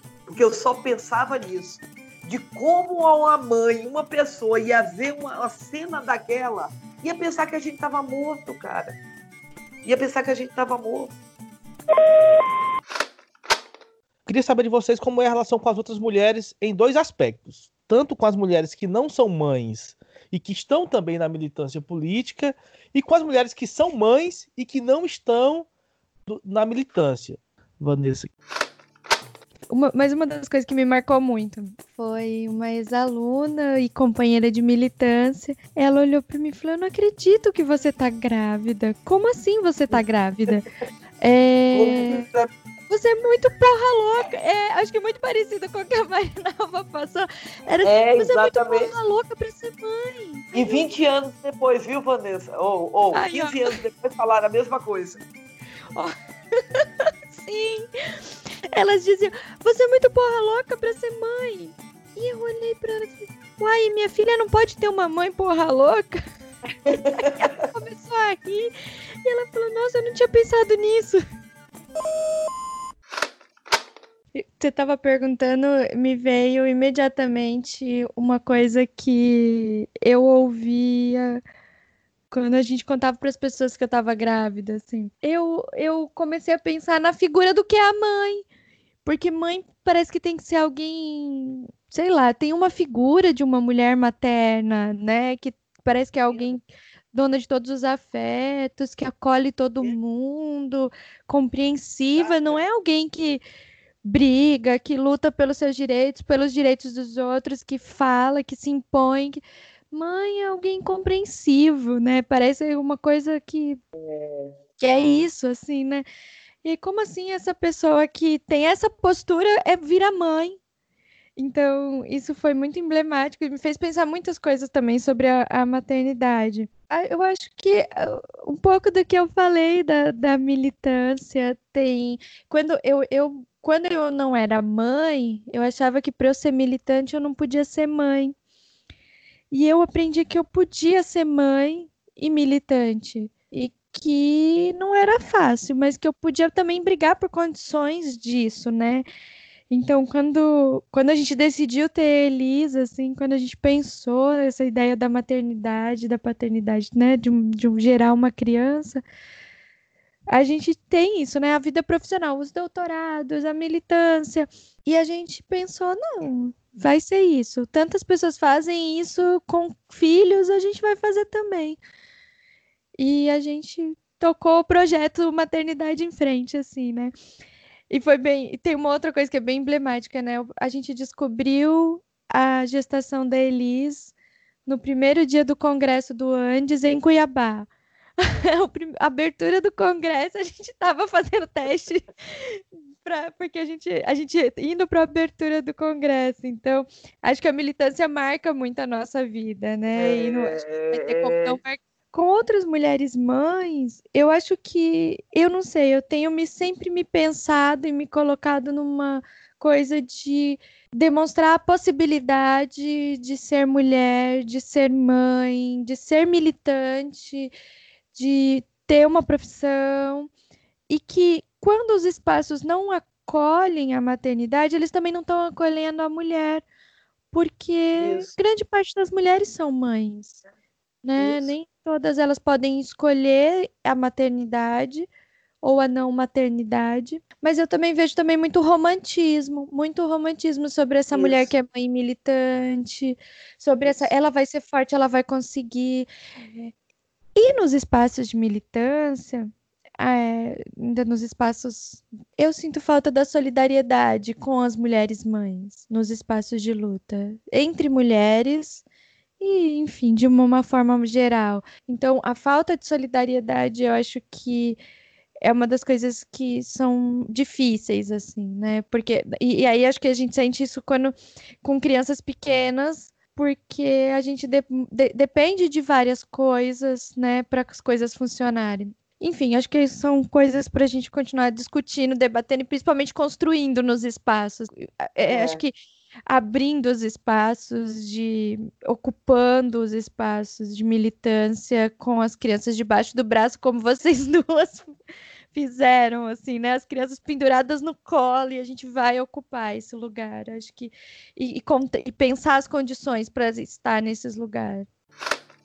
Porque eu só pensava nisso de como uma mãe, uma pessoa ia ver uma, uma cena daquela, ia pensar que a gente estava morto, cara. Ia pensar que a gente estava morto. Queria saber de vocês como é a relação com as outras mulheres em dois aspectos. Tanto com as mulheres que não são mães e que estão também na militância política, e com as mulheres que são mães e que não estão na militância. Vanessa. Uma, mas uma das coisas que me marcou muito foi uma ex-aluna e companheira de militância. Ela olhou para mim e falou: Eu não acredito que você tá grávida. Como assim você tá grávida? É. Você é muito porra louca. É, acho que é muito parecida com o que a Marinalva passou. Era é, você exatamente. é muito porra louca pra ser mãe. E 20 anos depois, viu, Vanessa? Ou, ou 15 ó. anos depois falaram a mesma coisa. Oh. Sim. Elas diziam, você é muito porra louca pra ser mãe. E eu olhei pra ela e falei, uai, minha filha não pode ter uma mãe porra louca? ela começou a rir. E ela falou, nossa, eu não tinha pensado nisso. Você estava perguntando, me veio imediatamente uma coisa que eu ouvia quando a gente contava para as pessoas que eu estava grávida, assim. Eu, eu comecei a pensar na figura do que é a mãe. Porque mãe parece que tem que ser alguém, sei lá, tem uma figura de uma mulher materna, né? Que parece que é alguém dona de todos os afetos, que acolhe todo mundo, compreensiva, não é alguém que briga, que luta pelos seus direitos, pelos direitos dos outros, que fala, que se impõe. Que... Mãe é alguém compreensivo, né? Parece uma coisa que é. que é isso, assim, né? E como assim essa pessoa que tem essa postura é vira mãe? Então, isso foi muito emblemático e me fez pensar muitas coisas também sobre a, a maternidade. Ah, eu acho que ah, um pouco do que eu falei da, da militância tem. Quando eu, eu, quando eu não era mãe, eu achava que para eu ser militante eu não podia ser mãe. E eu aprendi que eu podia ser mãe e militante. E que não era fácil, mas que eu podia também brigar por condições disso, né? Então, quando, quando a gente decidiu ter Elisa, assim, quando a gente pensou nessa ideia da maternidade, da paternidade, né, de, de gerar uma criança, a gente tem isso, né, a vida profissional, os doutorados, a militância, e a gente pensou, não, vai ser isso. Tantas pessoas fazem isso com filhos, a gente vai fazer também. E a gente tocou o projeto Maternidade em Frente, assim, né? E foi bem. Tem uma outra coisa que é bem emblemática, né? A gente descobriu a gestação da Elis no primeiro dia do congresso do Andes em Cuiabá. a abertura do congresso, a gente estava fazendo teste pra, porque a gente, a gente indo para a abertura do congresso. Então, acho que a militância marca muito a nossa vida, né? É, e não, acho que vai ter como não marcar com outras mulheres mães, eu acho que, eu não sei, eu tenho me sempre me pensado e me colocado numa coisa de demonstrar a possibilidade de ser mulher, de ser mãe, de ser militante, de ter uma profissão e que quando os espaços não acolhem a maternidade, eles também não estão acolhendo a mulher, porque Isso. grande parte das mulheres são mães, né? Isso. Nem todas elas podem escolher a maternidade ou a não maternidade, mas eu também vejo também muito romantismo, muito romantismo sobre essa Isso. mulher que é mãe militante, sobre essa, ela vai ser forte, ela vai conseguir. E nos espaços de militância, é, ainda nos espaços. Eu sinto falta da solidariedade com as mulheres mães, nos espaços de luta, entre mulheres e, enfim, de uma, forma geral. Então, a falta de solidariedade, eu acho que é uma das coisas que são difíceis, assim, né? Porque, e, e aí acho que a gente sente isso quando com crianças pequenas, porque a gente de, de, depende de várias coisas, né, para as coisas funcionarem. Enfim, acho que são coisas para a gente continuar discutindo, debatendo e principalmente construindo nos espaços. É, é. Acho que abrindo os espaços de ocupando os espaços de militância com as crianças debaixo do braço, como vocês duas fizeram, assim, né? As crianças penduradas no colo e a gente vai ocupar esse lugar. Acho que e, e, e pensar as condições para estar nesses lugares.